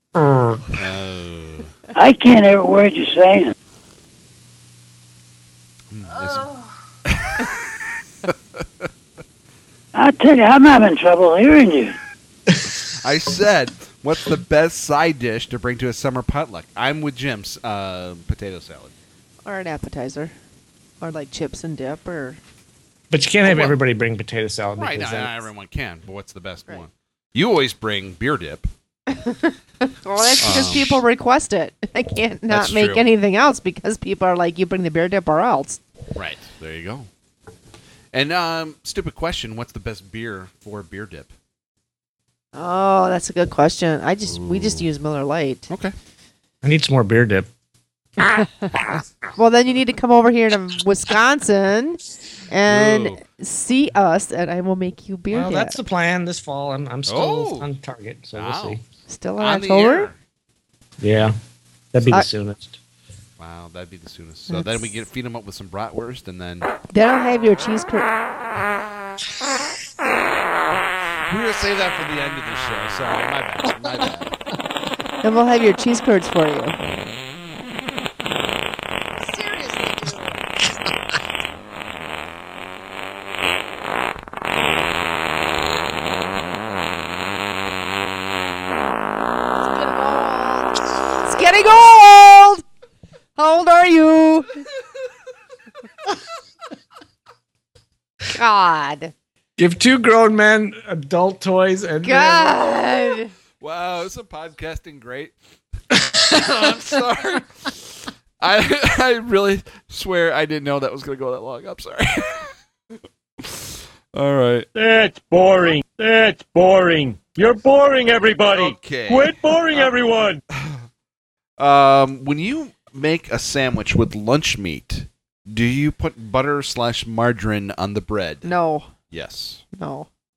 Er, Oh, I can't hear a word you're saying. Hmm, I tell you, I'm having trouble hearing you. I said, what's the best side dish to bring to a summer potluck? I'm with Jim's uh, potato salad. or an appetizer. Or like chips and dip or but you can't have Well, everybody bring potato salad. Right? Not, because not then- everyone can. But what's the best Right. one? You always bring beer dip. Well, that's because Um, people request it. I can't That's not make true. anything else because people are like, you bring the beer dip or else. Right. There you go. And um, stupid question. What's the best beer for beer dip? Oh, that's a good question. I just we just use Miller Lite. Okay. I need some more beer dip. well, then you need to come over here to Wisconsin and see us, and I will make you beer. Well, dip. that's the plan this fall. I'm, I'm still Oh. on target, so Wow. we'll see. Still in On the October. air. Yeah, that'd be I- the soonest. Wow, that'd be the soonest. So then we get feed them up with some bratwurst, and then we Then I'll have your cheese curd. are gonna save that for the end of the show. Sorry, my bad. My bad. And we'll have your cheese curds for you. It's getting old. How old are you? God. Give two grown men adult toys and God. Wow, isn't podcasting great? I'm sorry. I I really swear I didn't know that was gonna go that long. I'm sorry. All right. That's boring. That's boring. You're boring everybody. Okay. Quit boring everyone. Um, when you make a sandwich with lunch meat, do you put butter slash margarine on the bread? No. Yes. No.